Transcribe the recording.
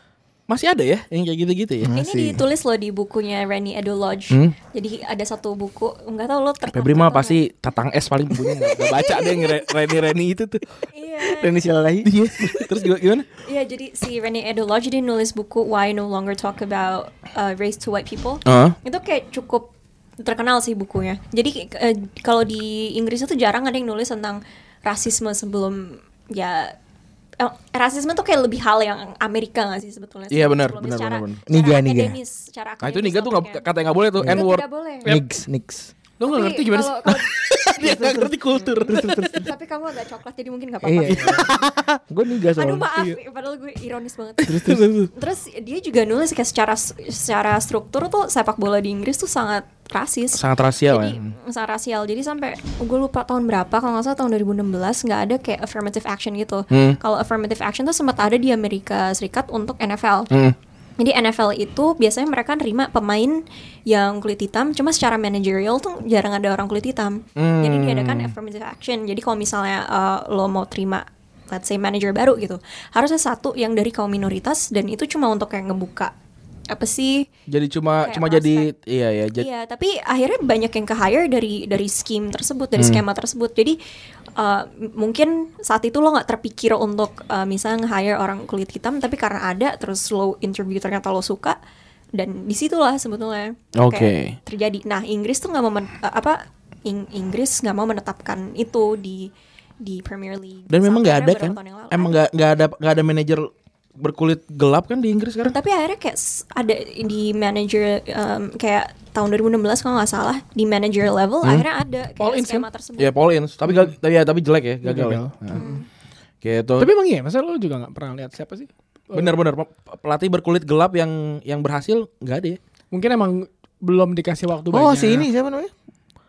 masih ada ya yang kayak gitu-gitu ya. Ini Masih. ditulis loh di bukunya Rennie Edo Lodge. Hmm? Jadi ada satu buku, nggak tahu lo tertarik. Febri mah atau nggak. pasti tatang es paling punya nggak nggak baca deh yang Re- Reni-Reni itu tuh. Iya. Dan istilah lain. Iya. Terus gimana? gimana? Iya, jadi si Rennie Edo Lodge dia nulis buku Why No Longer Talk About uh, Race to White People. Ah. Itu kayak cukup terkenal sih bukunya. Jadi eh, kalau di Inggris itu jarang ada yang nulis tentang rasisme sebelum ya eh, rasisme tuh kayak lebih hal yang Amerika gak sih sebetulnya? Iya, benar, Sebelum benar, secara- benar, benar. secara Niga, niga. akademis, secara Nah, itu akademis Niga tuh nggak kan topiknya. kata nggak boleh tuh Itu N-word. tidak boleh. Nix, nix. Lo gak ngerti gimana sih? Kalau- kalau- Dia nggak ngerti kultur. Iya. tapi kamu agak coklat jadi mungkin nggak apa-apa. Iya. Gue niga Iya. Aduh soalnya. maaf, padahal gue ironis banget. Iya. Terus, dia juga nulis kayak secara secara struktur tuh sepak bola di Inggris tuh sangat rasis. Sangat rahasia jadi sangat rasial. Jadi sampai gue lupa tahun berapa kalau nggak salah tahun 2016 nggak ada kayak affirmative action gitu. Hmm. Kalau affirmative action tuh sempat ada di Amerika Serikat untuk NFL. Hmm. Jadi NFL itu biasanya mereka nerima pemain yang kulit hitam, cuma secara managerial tuh jarang ada orang kulit hitam. Hmm. Jadi diadakan affirmative action. Jadi kalau misalnya uh, lo mau terima let's say manager baru gitu, harusnya satu yang dari kaum minoritas dan itu cuma untuk kayak ngebuka apa sih? Jadi cuma Kayak cuma jadi iya ya. jadi- Iya, tapi akhirnya banyak yang ke hire dari dari scheme tersebut, dari Hmm. skema tersebut. Jadi uh, m- mungkin saat itu lo nggak terpikir untuk uh, misalnya nge-hire orang kulit hitam, tapi karena ada terus lo interview ternyata lo suka dan disitulah sebetulnya Oke. kayak terjadi. Nah Inggris tuh nggak mau men- uh, apa Ing- Inggris nggak mau menetapkan itu di di Premier League. Dan memang nggak ada Sampai kan? beberapa tahun yang lalu. Emang nggak nggak ada nggak ada manajer berkulit gelap kan di Inggris sekarang? Tapi akhirnya kayak s- ada di manager um, kayak tahun 2016 kalau nggak salah di manager level akhirnya ada kayak Paul Ince skema tersebut. Ya Paul Ince, tapi gal- tapi ya tapi jelek ya, gagal. Gagal. Ya. Nah. Gitu. Tapi emang iya, masa lo juga gak pernah lihat siapa sih? benar-benar pe- pelatih berkulit gelap yang yang berhasil nggak ada ya? Mungkin emang belum dikasih waktu banyak. Oh, si ini siapa namanya?